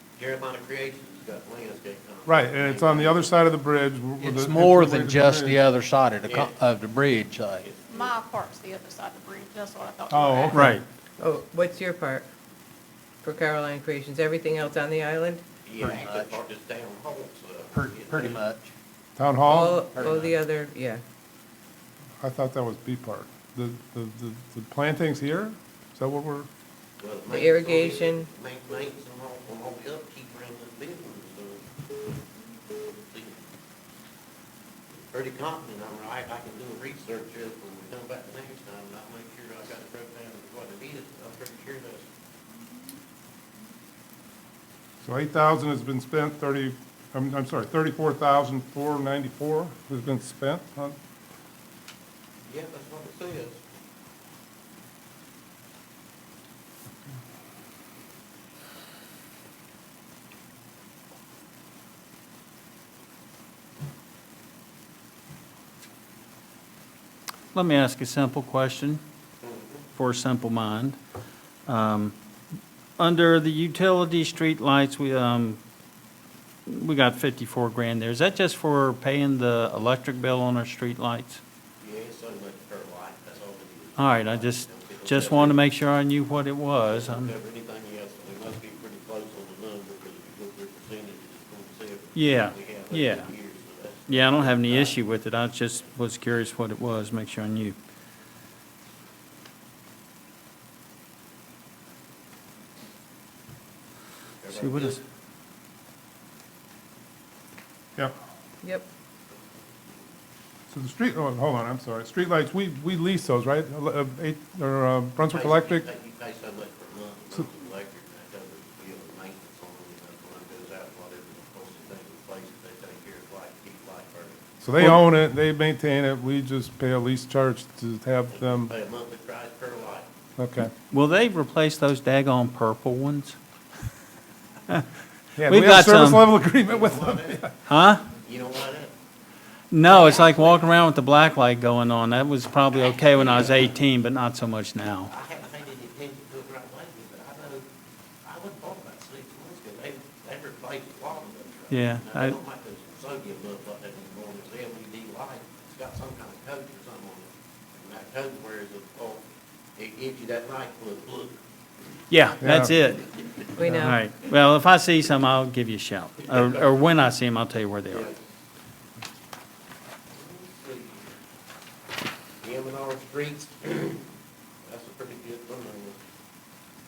Carolina Creations has got landscape company. Right, and it's on the other side of the bridge. where the- It's more the way than to just bridge. the other side of the, co- Yeah. of the bridge, uh, My part's the other side of the bridge, that's what I thought. you were Oh, asking. okay. Right. Oh, what's your part for Caroline Creations? Everything else on the island? Yeah, Pretty actually, much. part is down Holt's, uh, per- yeah, pretty they- much. Town hall? Uh, All, all the other, yeah. I thought that was B part. The, the, the- the plantings here? Is that what we're, well, maintenance The on it, irrigation. ma- Maintenance on all, on all the upkeep around the buildings, so. see, Pretty confident I'm right, I can do a research of it when we come back the next time, and I'll make sure I got it broke down to what it is, I'm pretty sure that's. so eight thousand has been spent, thirty, I'm, I'm sorry, thirty-four thousand four ninety-four has been spent on, Yeah, that's what it says. Let me ask a simple question for a simple mind. Um, Under the utility street lights, we, um, we got 54 grand there. Is that just for paying the electric bill on our street lights? Yeah, it's so much per light, that's all it is. All right, I just, just wanted to make sure I knew what it was. Don't Um, cover anything else, we must be pretty close on the number, because if you look at the percentage, it's going to say. Yeah, we have over yeah. the years, so that's- Yeah, I don't have any issue with it. I just was curious what it was, make sure I knew. See, what is, yeah. Yep. So the street, oh, hold on, I'm sorry. Streetlights, we, we lease those, right? Ele- uh, Eight, or uh, Brunswick Electric? You pay- you pay so much per month, So- monthly electric, and that covers the bill and maintenance on it, and that one goes out, whatever the cost of things, place that they take care of, like, keep light burning. So they own it, they maintain it, we just pay a lease charge to have them, Pay a monthly price per light. okay. will they replace those daggone purple ones? Yeah, We've we got have service some- level agreement with You don't them. want that. Huh? You don't want that? No, it's like walking around with the black light going on. That was probably okay when I was 18, but not so much now. I haven't paid any attention to it right lately, but I know, I would have thought about six months ago, they, they replaced a lot of those. right? Yeah, Now, I- they don't make those sodium up like that anymore, it's LED light, it's got some kind of coat or something on it. And that coat wears a, oh, it gives you that light look, look. Yeah, that's Yeah. it. We All know. right. Well, if I see some, I'll give you a shout. Or, or when I see them, I'll tell you where they Yeah. are. M and R streets, that's a pretty good one.